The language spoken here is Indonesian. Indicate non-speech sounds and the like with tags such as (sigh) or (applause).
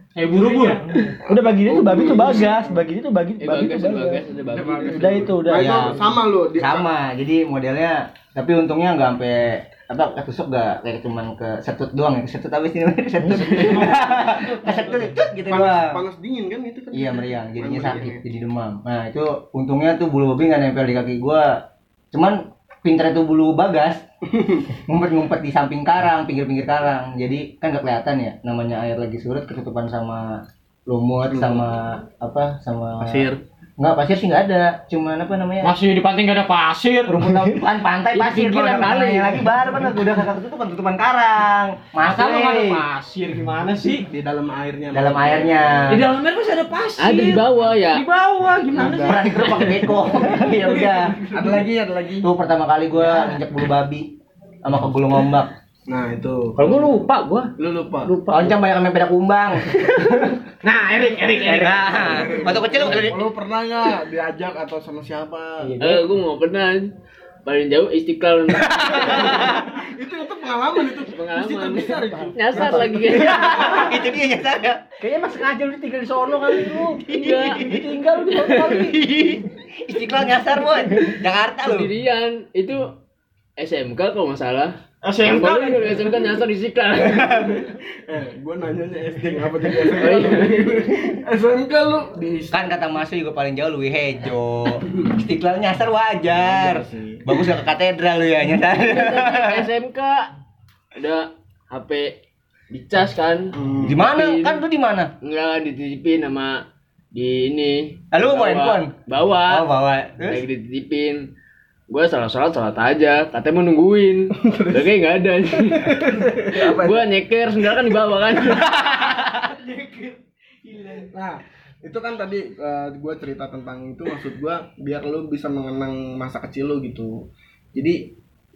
eh buru-buru. Udah bagi dia tuh babi tuh bagas, bagi dia tuh bagi Eh babi bagas, tuh bagas. bagas, ada bagas. Udah itu, udah. nah Ya. itu sama lo di Sama, jadi modelnya tapi untungnya nggak sampai apa ketusuk nggak kayak cuman ke setut doang ya setut abis ini setut ke setut cut gitu panas, doang panas dingin kan itu kan iya meriang jadinya Meriang, sakit iya. jadi demam nah itu untungnya tuh bulu babi nggak nempel di kaki gua cuman pinter itu bulu bagas ngumpet-ngumpet di samping karang pinggir-pinggir karang jadi kan nggak kelihatan ya namanya air lagi surut ketutupan sama lumut sama apa sama Enggak, pasir sih enggak ada. Cuman apa namanya? Masih di pantai nggak ada pasir. rumput laut kan pantai Di pasir pinggiran kalau kali. kali lagi bar bener udah kakak tutupan tutupan karang Masa lu nggak ada masuk pasir gimana sih? di dalam airnya dalam airnya Di dalam air masih ada pasir. Ada di bawah ya. Di bawah gimana sih? berani terus pakai beko (laughs) ya udah ada lagi ada lagi itu pertama kali gua nginjek bulu babi sama ke bulu ombak nah itu Kalau gua lupa gua. lu lupa Lupa. lonceng banyak yang main peda kumbang Nah, Erik, Erik, Erik. nah waktu kecil lu pernah nggak diajak atau sama Iya, siapa Eh gua mau pernah paling jauh istiqlal (laughs) itu itu pengalaman itu pengalaman. Masjid terbesar itu Nyasar lagi kayaknya. itu dia ya saya Kayaknya mas sengaja lu tinggal di sono kali Iya. lu. Enggak. Ditinggal lu di sono kali. istiqlal nyasar boy Jakarta lu sendirian itu SMK kalau nggak salah SMK. Baru dari SMK nyasar di (laughs) Istiqlal eh gua nanyanya SD ngapa jadi Oh, iya. SMK SMK lu di kan kata masuk juga paling jauh lebih hejo istiqlal nyasar wajar bagus gak ke katedral lu ya nyasar SMK ada HP dicas kan Hmm. di mana kan lu di mana enggak dititipin sama di ini Ah, lu mau Bawa- handphone? bawa Oh, bawa. Terus? lagi dititipin Gue sholat-sholat sholat aja, katanya mau nungguin. Udah kayak nggak ada. Apa itu? gue nyeker, sendal kan di bawah kan. Nah, itu kan tadi gue cerita tentang itu maksud gue biar lu bisa mengenang masa kecil lu gitu. Jadi